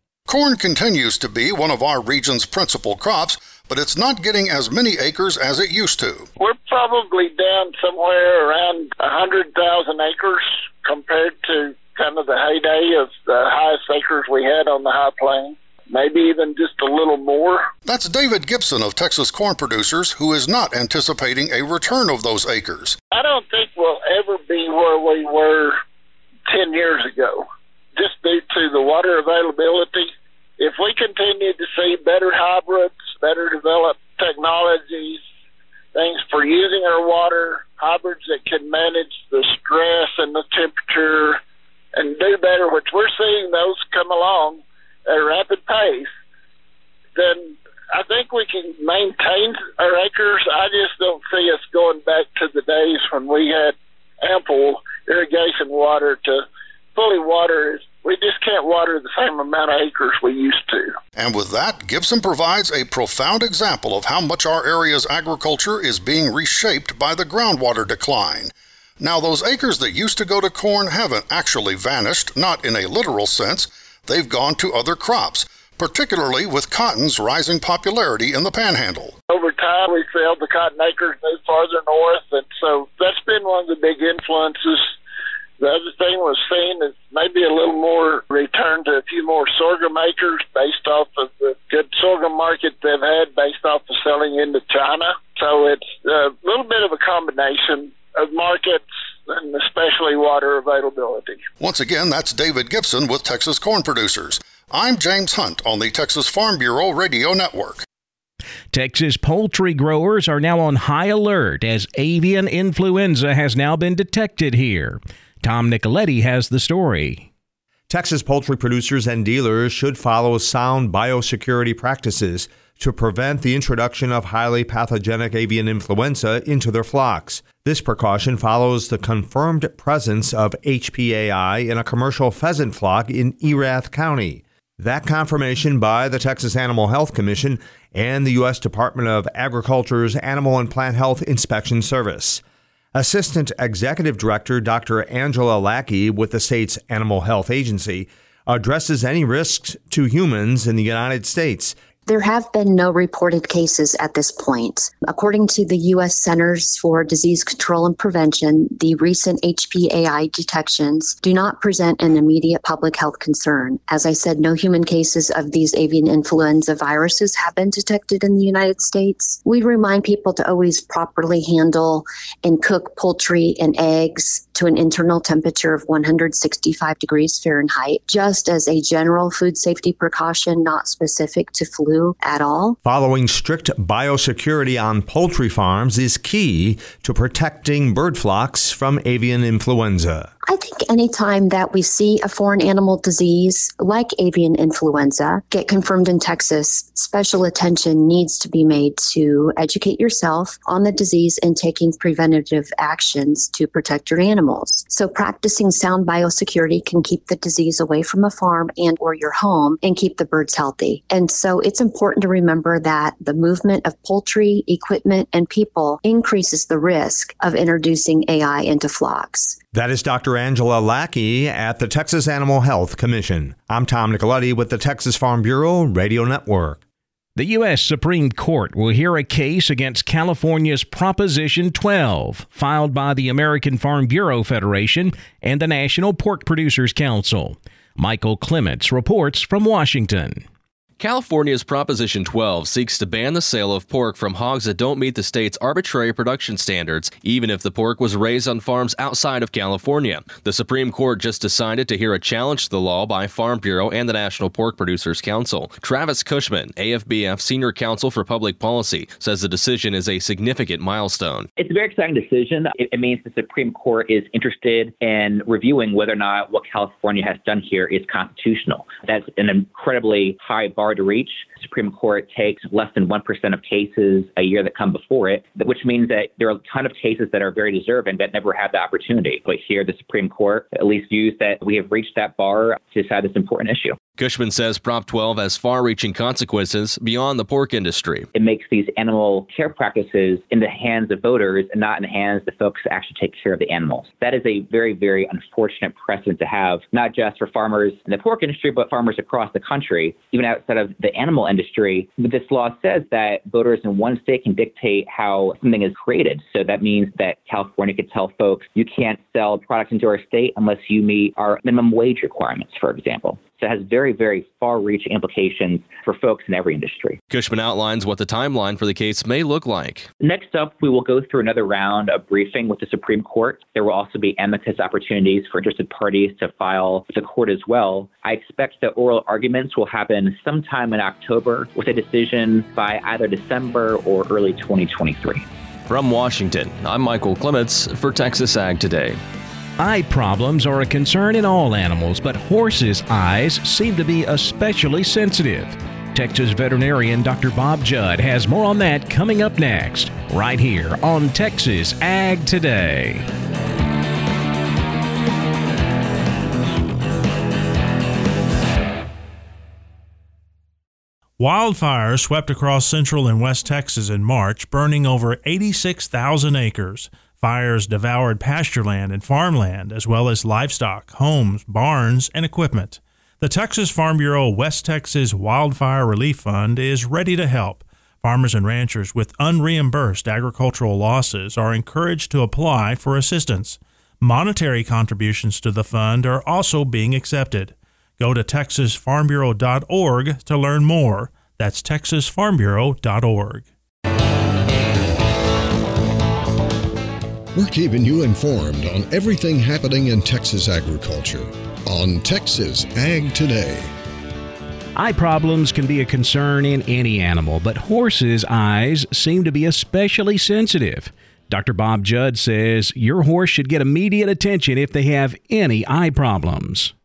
Corn continues to be one of our region's principal crops, but it's not getting as many acres as it used to. We're probably down somewhere around 100,000 acres compared to kind of the heyday of the highest acres we had on the high plains maybe even just a little more. That's David Gibson of Texas Corn Producers, who is not anticipating a return of those acres. I don't think we'll ever be where we were 10 years ago, just due to the water availability. If we continue to see better hybrids, better developed technologies, things for using our water, hybrids that can manage the stress and the temperature and do better, which we're seeing those come along at a rapid pace, then I think we can maintain our acres. I just don't see us going back to the days when we had ample irrigation water to fully water. We just can't water the same amount of acres we used to. And with that, Gibson provides a profound example of how much our area's agriculture is being reshaped by the groundwater decline. Now, those acres that used to go to corn haven't actually vanished, not in a literal sense they've gone to other crops, particularly with cotton's rising popularity in the panhandle. Over time, we failed the cotton acres move farther north, and so that's been one of the big influences. The other thing was seen is maybe a little more return to a few more sorghum acres based off of the good sorghum market they've had based off of selling into China. So it's a little bit of a combination of markets and especially water availability. Once again, that's David Gibson with Texas Corn Producers. I'm James Hunt on the Texas Farm Bureau Radio Network. Texas poultry growers are now on high alert as avian influenza has now been detected here. Tom Nicoletti has the story. Texas poultry producers and dealers should follow sound biosecurity practices to prevent the introduction of highly pathogenic avian influenza into their flocks. This precaution follows the confirmed presence of HPAI in a commercial pheasant flock in Erath County. That confirmation by the Texas Animal Health Commission and the U.S. Department of Agriculture's Animal and Plant Health Inspection Service. Assistant Executive Director Dr. Angela Lackey with the state's Animal Health Agency addresses any risks to humans in the United States there have been no reported cases at this point. According to the U.S. Centers for Disease Control and Prevention, the recent HPAI detections do not present an immediate public health concern. As I said, no human cases of these avian influenza viruses have been detected in the United States. We remind people to always properly handle and cook poultry and eggs to an internal temperature of 165 degrees Fahrenheit, just as a general food safety precaution not specific to flu at all. Following strict biosecurity on poultry farms is key to protecting bird flocks from avian influenza. I think anytime that we see a foreign animal disease like avian influenza get confirmed in Texas, special attention needs to be made to educate yourself on the disease and taking preventative actions to protect your animals. So practicing sound biosecurity can keep the disease away from a farm and or your home and keep the birds healthy. And so it's important to remember that the movement of poultry, equipment, and people increases the risk of introducing AI into flocks. That is Dr. Angela Lackey at the Texas Animal Health Commission. I'm Tom Nicoletti with the Texas Farm Bureau Radio Network. The U.S. Supreme Court will hear a case against California's Proposition 12, filed by the American Farm Bureau Federation and the National Pork Producers Council. Michael Clements reports from Washington. California's Proposition 12 seeks to ban the sale of pork from hogs that don't meet the state's arbitrary production standards, even if the pork was raised on farms outside of California. The Supreme Court just decided to hear a challenge to the law by Farm Bureau and the National Pork Producers Council. Travis Cushman, AFBF Senior Counsel for Public Policy, says the decision is a significant milestone. It's a very exciting decision. It, means the Supreme Court is interested in reviewing whether or not what California has done here is constitutional. That's an incredibly high bar hard to reach. The Supreme Court takes less than 1% of cases a year that come before it, which means that there are a ton of cases that are very deserving that never had the opportunity. But here, the Supreme Court at least views that we have reached that bar to decide this important issue. Cushman says Prop 12 has far reaching consequences beyond the pork industry. It makes these animal care practices in the hands of voters and not in the hands of the folks that actually take care of the animals. That is a very, very unfortunate precedent to have, not just for farmers in the pork industry, but farmers across the country, even outside of the animal industry. But this law says that voters in one state can dictate how something is created. So that means that California could tell folks you can't sell products into our state unless you meet our minimum wage requirements, for example. So it has very, very far reaching implications for folks in every industry. Cushman outlines what the timeline for the case may look like. Next up, we will go through another round of briefing with the Supreme Court. There will also be amicus opportunities for interested parties to file with the court as well. I expect that oral arguments will happen sometime in October with a decision by either December or early 2023. From Washington, I'm Michael Clements for Texas Ag Today. Eye problems are a concern in all animals, but horses' eyes seem to be especially sensitive. Texas veterinarian Dr. Bob Judd has more on that coming up next, right here on Texas Ag Today. Wildfires swept across central and west Texas in March, burning over 86,000 acres. Fires devoured pastureland and farmland, as well as livestock, homes, barns, and equipment. The Texas Farm Bureau West Texas Wildfire Relief Fund is ready to help. Farmers and ranchers with unreimbursed agricultural losses are encouraged to apply for assistance. Monetary contributions to the fund are also being accepted. Go to texasfarmbureau.org to learn more. That's texasfarmbureau.org. We're keeping you informed on everything happening in Texas agriculture on Texas Ag Today. Eye problems can be a concern in any animal, but horses' eyes seem to be especially sensitive. Dr. Bob Judd says your horse should get immediate attention if they have any eye problems.